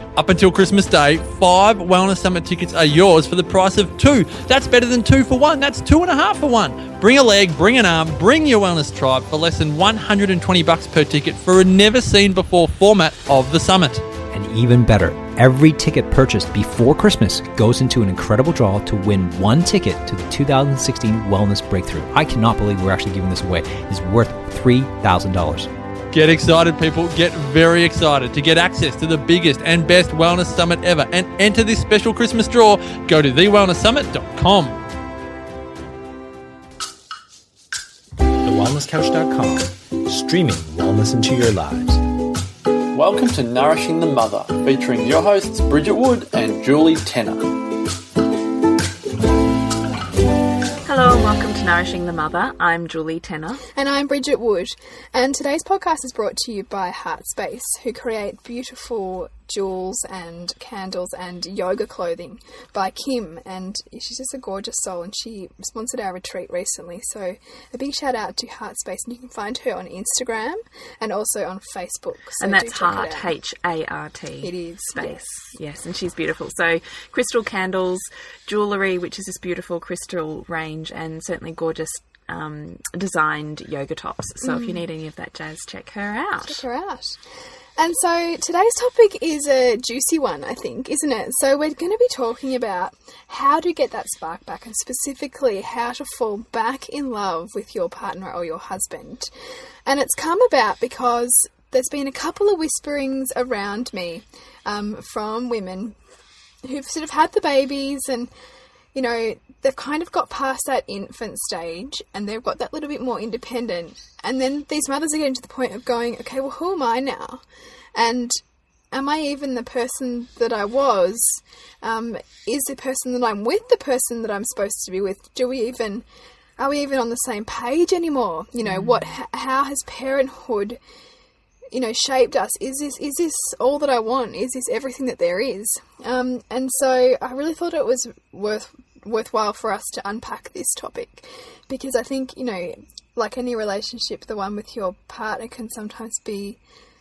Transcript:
Up until Christmas Day, five Wellness Summit tickets are yours for the price of two. That's better than two for one. That's two and a half for one. Bring a leg, bring an arm, bring your wellness tribe for less than 120 bucks per ticket for a never seen before format of the summit. And even better, every ticket purchased before Christmas goes into an incredible draw to win one ticket to the 2016 Wellness Breakthrough. I cannot believe we're actually giving this away. It's worth $3,000. Get excited, people. Get very excited to get access to the biggest and best wellness summit ever and enter this special Christmas draw. Go to thewellnesssummit.com. TheWellnessCouch.com, streaming wellness into your lives. Welcome to Nourishing the Mother, featuring your hosts Bridget Wood and Julie Tenner. Hello and welcome Nourishing the Mother. I'm Julie Tenner. And I'm Bridget Wood. And today's podcast is brought to you by Hart Space, who create beautiful jewels and candles and yoga clothing by Kim. And she's just a gorgeous soul, and she sponsored our retreat recently. So a big shout out to Hart Space, and you can find her on Instagram and also on Facebook. So and that's Hart. H A R T. It is, Space. Yes. and she's beautiful. So, crystal candles, jewellery, which is this beautiful crystal range, and certainly gorgeous. Um, designed yoga tops. So if you need any of that jazz, check her out. Mm. Check her out. And so today's topic is a juicy one, I think, isn't it? So we're going to be talking about how to get that spark back and specifically how to fall back in love with your partner or your husband. And it's come about because there's been a couple of whisperings around me um, from women who've sort of had the babies and you know, they've kind of got past that infant stage and they've got that little bit more independent. And then these mothers are getting to the point of going, okay, well, who am I now? And am I even the person that I was? Um, is the person that I'm with the person that I'm supposed to be with? Do we even, are we even on the same page anymore? You know, what, how has parenthood you know shaped us is this is this all that i want is this everything that there is um, and so i really thought it was worth worthwhile for us to unpack this topic. Because i think you know like any relationship the one with your partner can sometimes be